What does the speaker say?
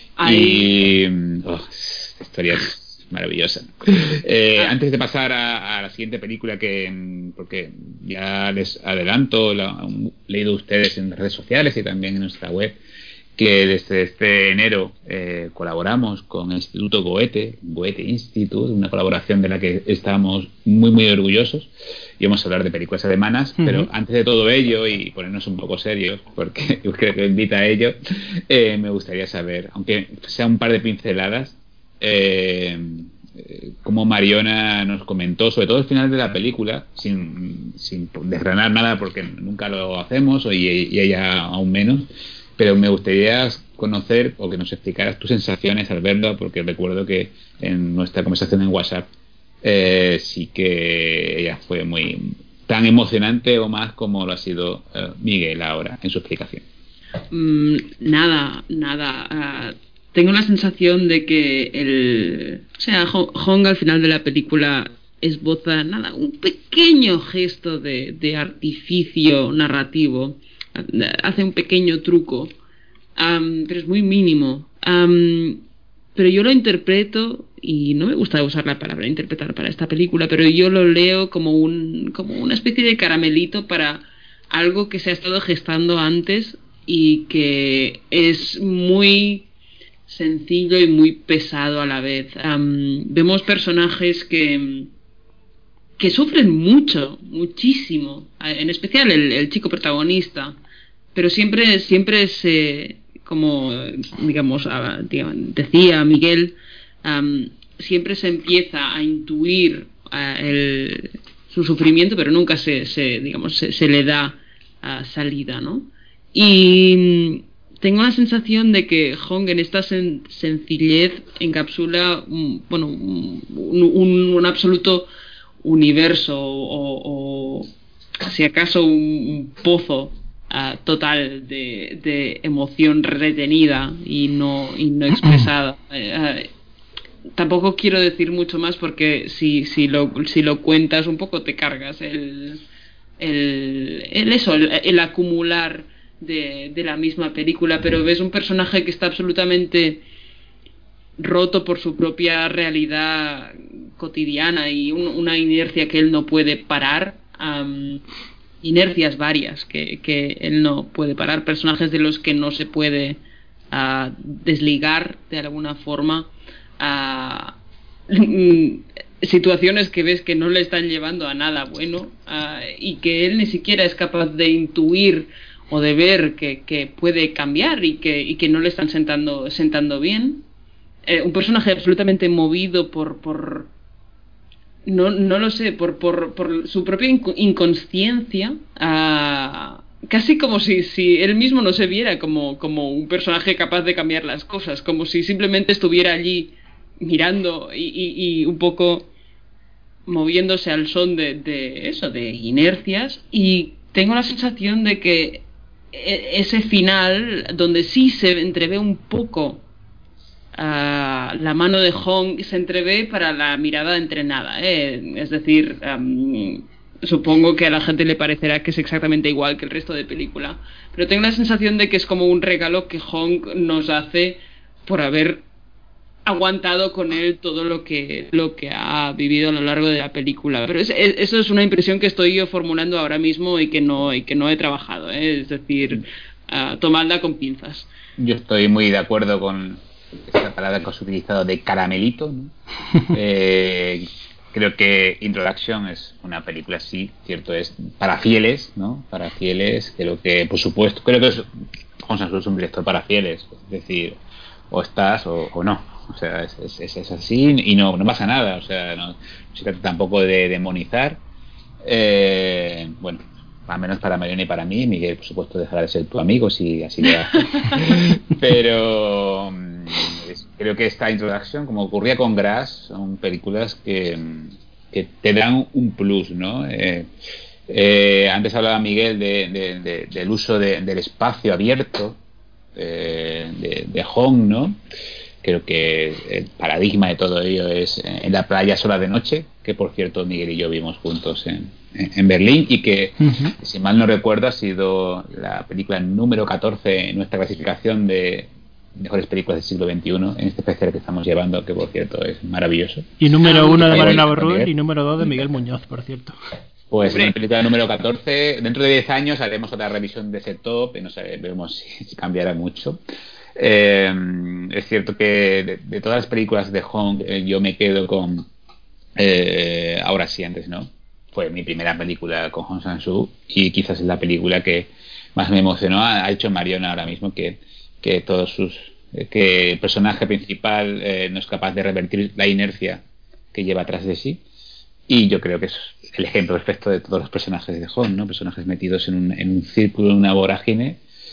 Ay. Y mm, oh, esta historia es maravillosa. Eh, antes de pasar a, a, la siguiente película, que mm, porque ya les adelanto, la han leído ustedes en redes sociales y también en nuestra web, que desde este enero eh, colaboramos con el Instituto Goethe, Goethe Institute, una colaboración de la que estamos muy, muy orgullosos. Y vamos a hablar de películas alemanas, uh -huh. pero antes de todo ello, y ponernos un poco serios, porque yo creo que invita a ello, eh, me gustaría saber, aunque sea un par de pinceladas, eh, como Mariona nos comentó, sobre todo al final de la película, sin, sin desgranar nada porque nunca lo hacemos y, y, ella aún menos, pero me gustaría conocer o que nos explicaras tus sensaciones al verla, porque recuerdo que en nuestra conversación en WhatsApp eh, sí que ella fue muy tan emocionante o más como lo ha sido uh, Miguel ahora en su explicación. Mm, nada, nada. Uh tengo la sensación de que el o sea Hong al final de la película esboza nada un pequeño gesto de, de artificio narrativo hace un pequeño truco um, pero es muy mínimo um, pero yo lo interpreto y no me gusta usar la palabra interpretar para esta película pero yo lo leo como un como una especie de caramelito para algo que se ha estado gestando antes y que es muy sencillo y muy pesado a la vez. Um, vemos personajes que, que sufren mucho, muchísimo, en especial el, el chico protagonista, pero siempre, siempre se, como digamos, digamos decía Miguel, siempre se empieza a intuir el, su sufrimiento, pero nunca se, se digamos, se, le da uh, salida, ¿no? Y tengo la sensación de que Hong en esta sen sencillez encapsula un, bueno, un, un, un absoluto universo o, si acaso un, pozo uh, total de, de, emoción retenida y no, y no expresada. Uh, tampoco quiero decir mucho más porque si, si, lo, si lo cuentas un poco te cargas el, el, el eso, el, el acumular de, de, la misma película, pero ves un personaje que está absolutamente roto por su propia realidad cotidiana y un, una inercia que él no puede parar, um, inercias varias que, que, él no puede parar, personajes de los que no se puede uh, desligar de alguna forma. Uh, situaciones que ves que no le están llevando a nada bueno ah, y que él ni siquiera es capaz de intuir o de ver que, puede cambiar y que, y que no le están sentando, sentando bien. Eh, un personaje absolutamente movido por, por no, no lo sé, por, por, por su propia inconsciencia, casi como si, si él mismo no se viera como, como un personaje capaz de cambiar las cosas, como si simplemente estuviera allí mirando y, y, un poco moviéndose al son de, de, eso, de inercias. Y tengo la sensación de que e, ese final, donde sí se entrevé un poco uh, la mano de Hong, se entrevé para la mirada entrenada. ¿eh? Es decir, um, supongo que a la gente le parecerá que es exactamente igual que el resto de película. Pero tengo la sensación de que es como un regalo que Hong nos hace por haber aguantado con él todo lo que, lo que ha vivido a lo largo de la película. Pero eso es una impresión que estoy yo formulando ahora mismo y que no, y que no he trabajado. ¿eh? Es decir, uh, tomadla con pinzas. Yo estoy muy de acuerdo con esta palabra que has utilizado de caramelito. eh, creo que Introduction es una película, sí, cierto, es para fieles, ¿no? Para fieles, creo que, por supuesto, creo que es, es un director para fieles, es decir, o estás o no o sea, es, es, así y no, no pasa nada. O sea, no, se trata tampoco de demonizar. Eh, bueno, al menos para Mariana y para mí. Miguel, por supuesto, dejará de ser tu amigo si así hace. Pero mm, creo que esta introducción, como ocurría con Grass, son películas que, que te dan un plus, ¿no? Eh, eh, antes hablaba Miguel de, del uso del espacio abierto de, de Hong, ¿no? Creo que el paradigma de todo ello es en la playa sola de noche, que por cierto Miguel y yo vimos juntos en, en Berlín y que, si mal no recuerdo, ha sido la película número 14 en nuestra clasificación de mejores películas del siglo XXI en este especial que estamos llevando, que por cierto es maravilloso. Y número uno de Marina Borrull y número dos de Miguel Muñoz, por cierto. Pues en la película número 14, dentro de 10 años haremos otra revisión de ese top y no sabemos si, si cambiará mucho. Eh, es cierto que de, todas las películas de Hong eh, yo me quedo con eh, Ahora sí, antes no. Fue mi primera película con Hong Sang-soo y quizás es la película que más me emocionó. Ha, hecho Mariona ahora mismo que, que todos sus que el personaje principal no es capaz de revertir la inercia que lleva atrás de sí. Y yo creo que es el ejemplo perfecto de todos los personajes de Hong, ¿no? Personajes metidos en un, en un círculo, en una vorágine